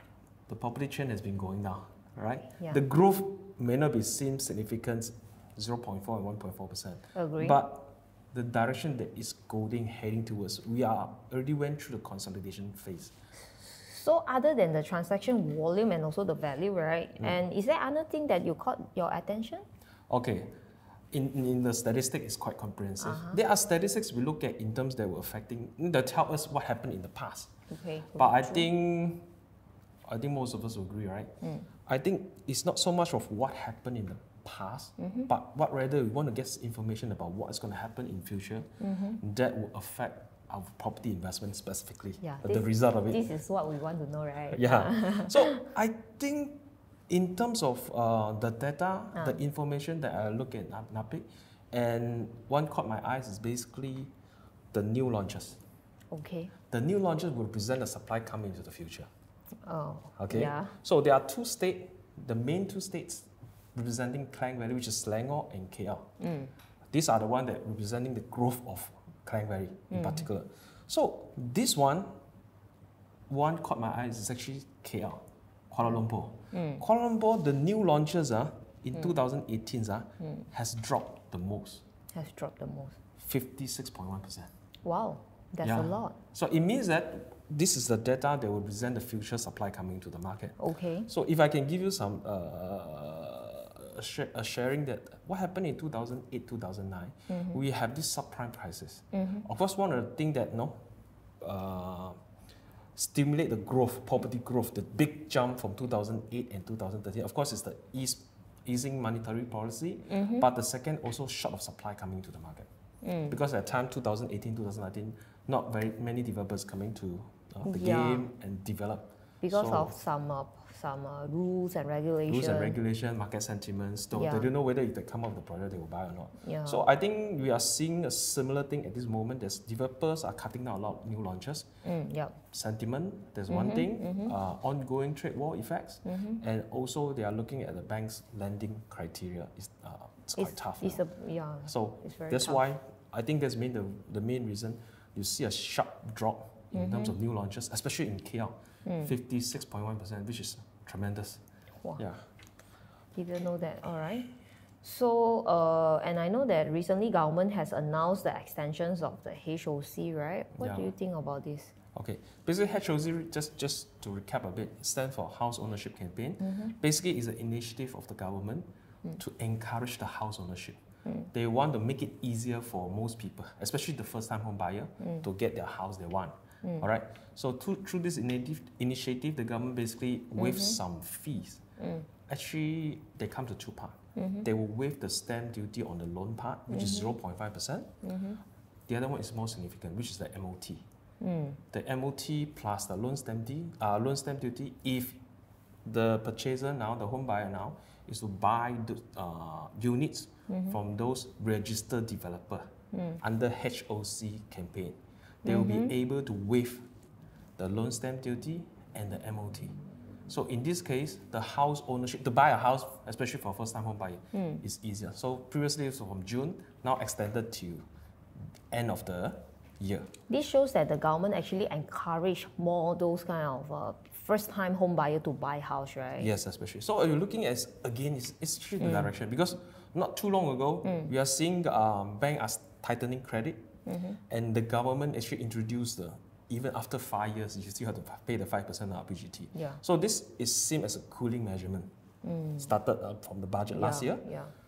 the property trend has been going down, right? Yeah. The growth may not be seen significant, 0.4 and 1.4%. Agree. But the direction that is going, heading towards, we are already went through the consolidation phase. So other than the transaction volume and also the value, right? Mm. And is there other thing that you caught your attention? Okay, in, in the statistic is quite comprehensive. Uh-huh. There are statistics we look at in terms that were affecting, that tell us what happened in the past. Okay. But I think, I think most of us agree, right? Mm. I think it's not so much of what happened in the past, Mm-hmm. but what rather we want to get information about what is going to happen in future Mm-hmm. that will affect our property investment specifically. Yeah, the this- result of it. This is what we want to know, right? Yeah. so I think in terms of uh, the data, Ah. the information that I look at Nap- NAPIC, and one caught my eyes is basically the new launches. Okay. The new launches will present the supply coming into the future. Oh. Okay. Yeah. So there are two states, the main two states representing Klang Valley, which is Selangor and KL. Mm. These are the one that representing the growth of Klang Valley in Mm. particular. So this one, one caught my eyes is actually KL, Kuala Lumpur. Mm. Kuala Lumpur, the new launches uh, in 2018 uh, has dropped the most, Has dropped the most. 56.1%. Wow. That's Yeah. a lot. So it means that this is the data that will present the future supply coming to the market. Okay. So if I can give you some uh, sh- sharing that what happened in 2008, 2009, we have this subprime crisis. Of course, one of the things that no, uh, stimulate the growth, property growth, the big jump from 2008 and 2013. Of course, it's the ease, easing monetary policy, but the second also short of supply coming to the market. Because at the time 2018, 2019, not very many developers coming to uh, the Yeah. game and develop. Because So- of some uh, some uh, rules and regulations. rules and regulation, market sentiments. Don't, Yeah. They don't know whether if they come up with the project they will buy or not. Yeah. So I think we are seeing a similar thing at this moment. There's developers are cutting down a lot of new launches. Mm, yeah. Sentiment, there's one Mm-hmm, thing. Uh, ongoing trade war effects, and also they are looking at the bank's lending criteria. It's, uh, it's quite It's, tough. it's a yeah. so it's very that's tough. why I think that's main the, the main reason you see a sharp drop in terms Mm-hmm. of new launches, especially in KL, Mm. 56.1%, which is tremendous. Wow. Yeah. Didn't know that. All right. So, uh, and I know that recently government has announced the extensions of the HOC, right? What do you think about this? Okay, basically HOC, just, just to recap a bit, stands for House Ownership Campaign. Mm-hmm. Basically, it's an initiative of the government mm. to encourage the house ownership. Mm. They want to make it easier for most people, especially the first time home buyer, mm. to get their house they want. Hmm. All right, so through, through this initiative, initiative, the government basically mm-hmm. waives some fees. Mm. Actually, they come to two parts. Mm-hmm. They will waive the stamp duty on the loan part, which is mm-hmm. 0.5%. percent. The other one is more significant, which is the MOT mm. the MOT plus the loan stamp duty, uh, loan stamp duty if the purchaser now, the home buyer now, is to buy the uh, units from those registered developer mm. under HOC campaign, they will be able to waive the loan stamp duty and the MOT. So in this case, the house ownership to buy a house, especially for first time home buyer, is easier. So previously it was from June, now extended to end of the year. This shows that the government actually encourage more those kind of uh, first-time home buyer to buy house, right? Yes, especially. So you're looking at again, it's, it's actually the direction because not too long ago we are seeing um, bank are tightening credit, Mm-hmm. and the government actually introduced the even after five years you still have to pay the five percent RPGT. Yeah. So this is seen as a cooling measurement. Mm. Started uh, from the budget last year. Yeah.